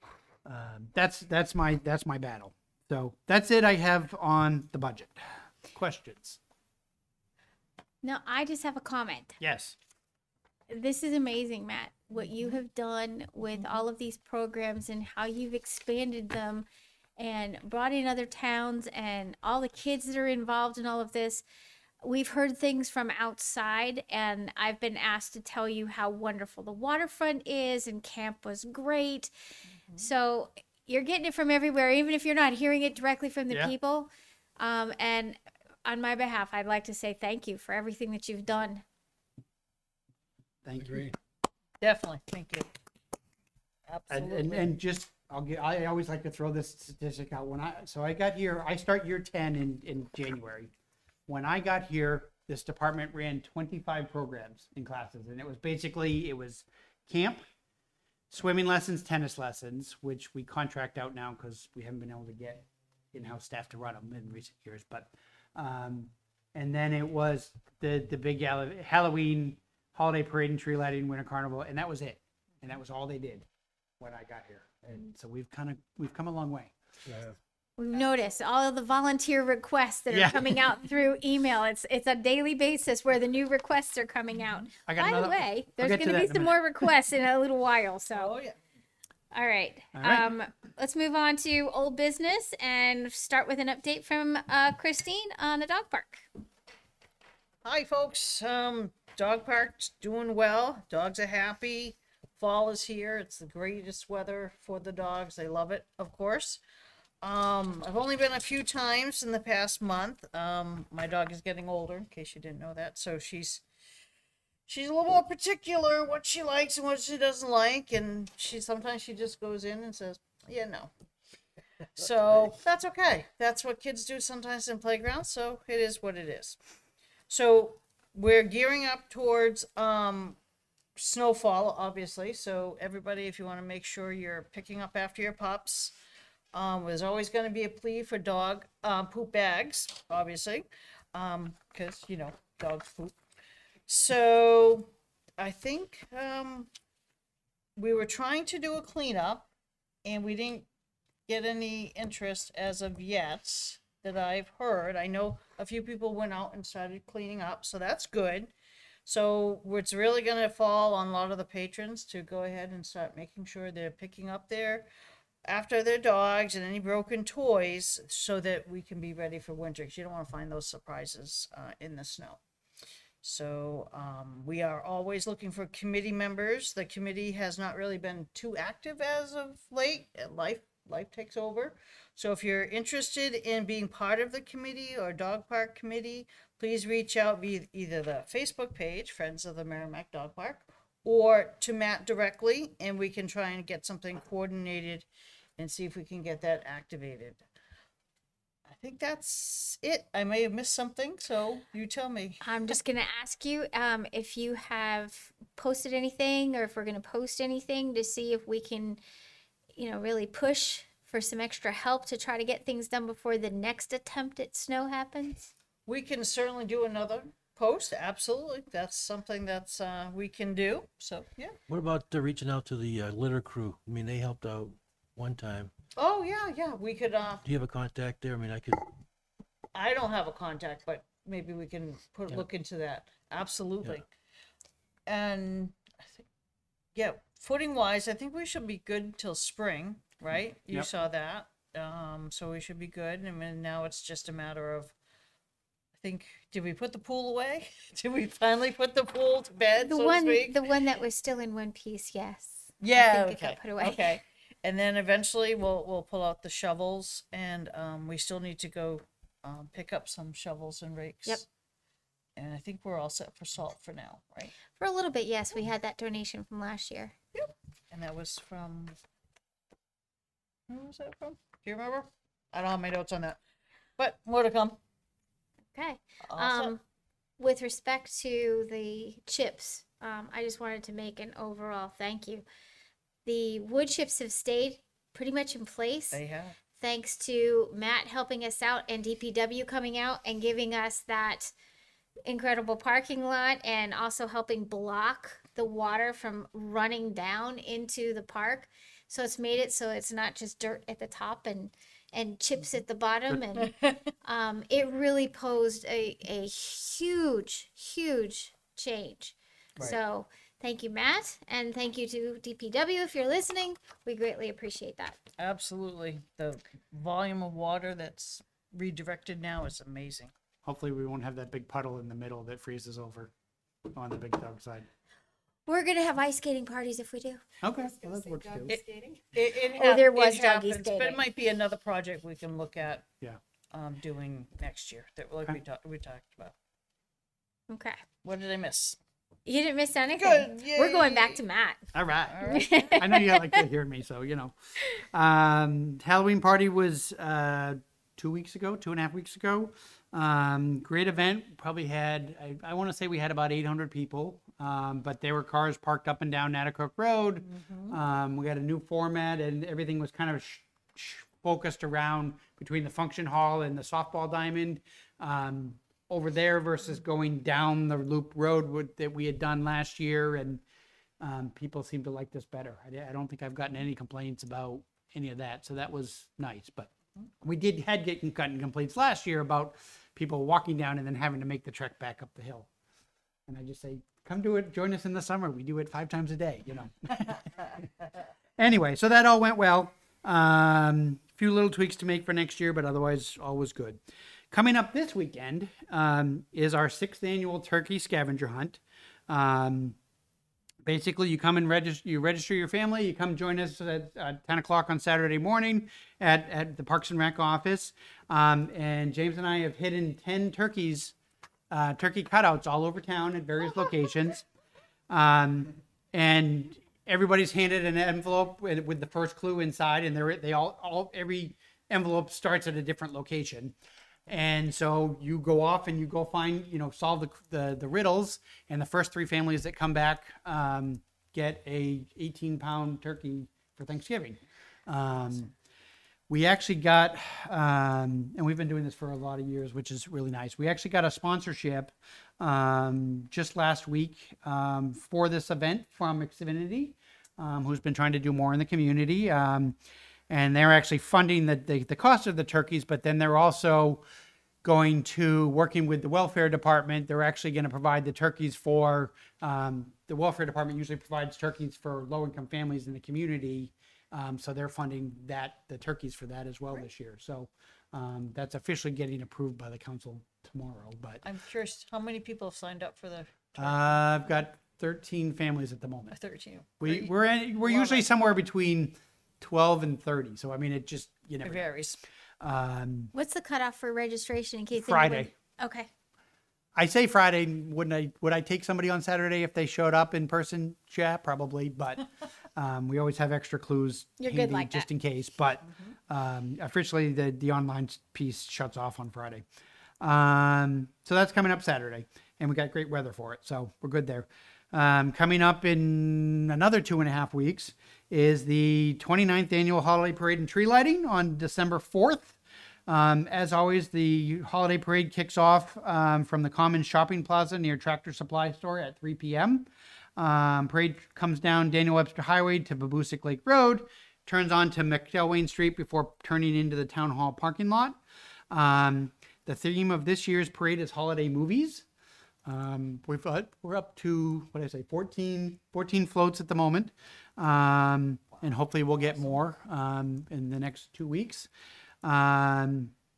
um, that's, that's my, that's my battle. So that's it I have on the budget. Questions? No, I just have a comment. Yes. This is amazing, Matt, what you have done with all of these programs and how you've expanded them and brought in other towns and all the kids that are involved in all of this. We've heard things from outside, and I've been asked to tell you how wonderful the waterfront is, and camp was great. Mm-hmm. So you're getting it from everywhere, even if you're not hearing it directly from the Yeah. people. Um, and on my behalf, I'd like to say thank you for everything that you've done. Thank you. Definitely, thank you. And, Absolutely. and, and just, I'll get, I always like to throw this statistic out. When I, so I got here, I start year ten in, in January. When I got here, this department ran twenty-five programs in classes, and it was basically, it was camp, swimming lessons, tennis lessons, which we contract out now because we haven't been able to get in-house staff to run them in recent years, but, um, and then it was the, the big Halloween, holiday parade and tree lighting, winter carnival, and that was it. And that was all they did when I got here. And so we've kind of, we've come a long way. We've noticed all of the volunteer requests that are Yeah. coming out through email. It's it's a daily basis where the new requests are coming out. I got By the way, there's going to be in a some more requests in a little while. So, Oh, yeah. all right. All right. Um, let's move on to old business and start with an update from uh, Christine on the dog park. Hi, folks. Um, dog park's doing well. Dogs are happy. Fall is here. It's the greatest weather for the dogs. They love it, of course. Um, I've only been a few times in the past month. Um, my dog is getting older, in case you didn't know that. So she's she's a little more particular what she likes and what she doesn't like, and she sometimes she just goes in and says, "Yeah, no." So that's okay. That's what kids do sometimes in playgrounds. So it is what it is. So we're gearing up towards um, snowfall, obviously. So everybody, if you want to make sure you're picking up after your pups, um, there's always going to be a plea for dog uh, poop bags, obviously, because you know dogs poop. So I think um, we were trying to do a cleanup, and we didn't get any interest as of yet that I've heard. I know a few people went out and started cleaning up, so that's good. So it's really going to fall on a lot of the patrons to go ahead and start making sure they're picking up their after their dogs and any broken toys so that we can be ready for winter because you don't want to find those surprises uh, in the snow. So um, we are always looking for committee members. The committee has not really been too active as of late. Uh, Life life takes over. So if you're interested in being part of the committee or dog park committee, please reach out via either the Facebook page, Friends of the Merrimack Dog Park, or to Matt directly, and we can try and get something coordinated and see if we can get that activated. I think that's it. I may have missed something, so you tell me. I'm just going to ask you um, if you have posted anything or if we're going to post anything to see if we can, you know, really push for some extra help to try to get things done before the next attempt at snow happens. We can certainly do another post. Absolutely, that's something that's uh, we can do. So yeah. What about uh, reaching out to the uh, litter crew? I mean, they helped out one time. Oh yeah, yeah. We could. Uh, Do you have a contact there? I mean, I could. I don't have a contact, but maybe we can put Yeah. look into that. Absolutely. And I think, yeah, footing wise, I think we should be good till spring, right? You Yep. saw that. Um, so we should be good. And then now it's just a matter of. I think did we put the pool away? did we finally put the pool to bed? The so to one, speak? the one that was still in one piece, yes. Yeah, think it got okay. put away. Okay. And then eventually we'll we'll pull out the shovels and um we still need to go um pick up some shovels and rakes. Yep. And I think we're all set for salt for now, right? For a little bit, yes, we had that donation from last year. Yep. And that was from who was that from? Do you remember? I don't have my notes on that. But more to come. Okay. All set. Um, with respect to the chips, um, I just wanted to make an overall thank you. The wood chips have stayed pretty much in place they have. thanks to Matt helping us out and DPW coming out and giving us that incredible parking lot and also helping block the water from running down into the park. So it's made it so it's not just dirt at the top and and chips at the bottom and um, it really posed a, a huge, huge change. Right. So thank you, Matt, and thank you to DPW if you're listening. We greatly appreciate that. Absolutely. The volume of water that's redirected now is amazing. Hopefully, we won't have that big puddle in the middle that freezes over on the big dog side. We're gonna have ice skating parties if we do. Okay, well, that works too. It, it Oh, there was it doggy happens, but skating. it might be another project we can look at. Yeah. Um, doing next year that like Okay. we talked we talked about. Okay. What did I miss? You didn't miss anything. Good, We're going back to Matt. All right. All right. I know you like to hear me, so you know. Um, Halloween party was uh, two weeks ago, two and a half weeks ago. Um, great event. Probably had I, I want to say we had about 800 people, um, but there were cars parked up and down Naticook Road. Um, we got a new format, and everything was kind of sh- sh- focused around between the function hall and the softball diamond. Um, over there versus going down the loop road would, that we had done last year and um, people seem to like this better. I, I don't think I've gotten any complaints about any of that, so that was nice. But we did had getting gotten complaints last year about people walking down and then having to make the trek back up the hill. And I just say, come do it. Join us in the summer. We do it five times a day. You know. anyway, so that all went well. Um, a few little tweaks to make for next year, but otherwise all was good. Coming up this weekend um, is our sixth annual turkey scavenger hunt. Um, basically you come and register you register your family. You come join us at uh, 10 o'clock on saturday morning at, at the parks and rec office. Um, and james and i have hidden 10 turkeys uh, turkey cutouts all over town at various locations. Um, and everybody's handed an envelope with, with the first clue inside and they're they all, all every envelope starts at a different location and so you go off and you go find, you know, solve the the, the riddles, and the first three families that come back um, get a 18 pound turkey for Thanksgiving. Um, we actually got, um, and we've been doing this for a lot of years, which is really nice. We actually got a sponsorship um, just last week um, for this event from Xfinity, um, who's been trying to do more in the community. And they're actually funding the, the, the cost of the turkeys, but then they're also going to working with the welfare department. They're actually going to provide the turkeys for um, the welfare department usually provides turkeys for low income families in the community. Um, so they're funding that the turkeys for that as well this year. So um, that's officially getting approved by the council tomorrow. But I'm curious, how many people have signed up for the uh, I've got 13 families at the moment. thirteen? We we're in, we're Love usually somewhere between 12 and 30. So I mean, it just you It never. varies. Um, What's the cutoff for registration in case Friday. Anybody... Okay. I say Friday. Wouldn't I? Would I take somebody on Saturday if they showed up in person? Yeah, probably. But um, we always have extra clues You're good handy like just that. in case. But um, officially, the the online piece shuts off on Friday. Um, so that's coming up Saturday, and we got great weather for it, so we're good there. Um, coming up in another two and a half weeks is the 29th annual holiday parade and tree lighting on December 4th. Um, as always, the holiday parade kicks off um, from the Common Shopping Plaza near Tractor Supply Store at 3 p.m. Um, parade comes down Daniel Webster Highway to Baboosic Lake Road, turns on to McElwain Street before turning into the town hall parking lot. Um, the theme of this year's parade is holiday movies. Um, we've got, we're up to what did I say 14, 14 floats at the moment, um, and hopefully we'll get more um, in the next two weeks. Um,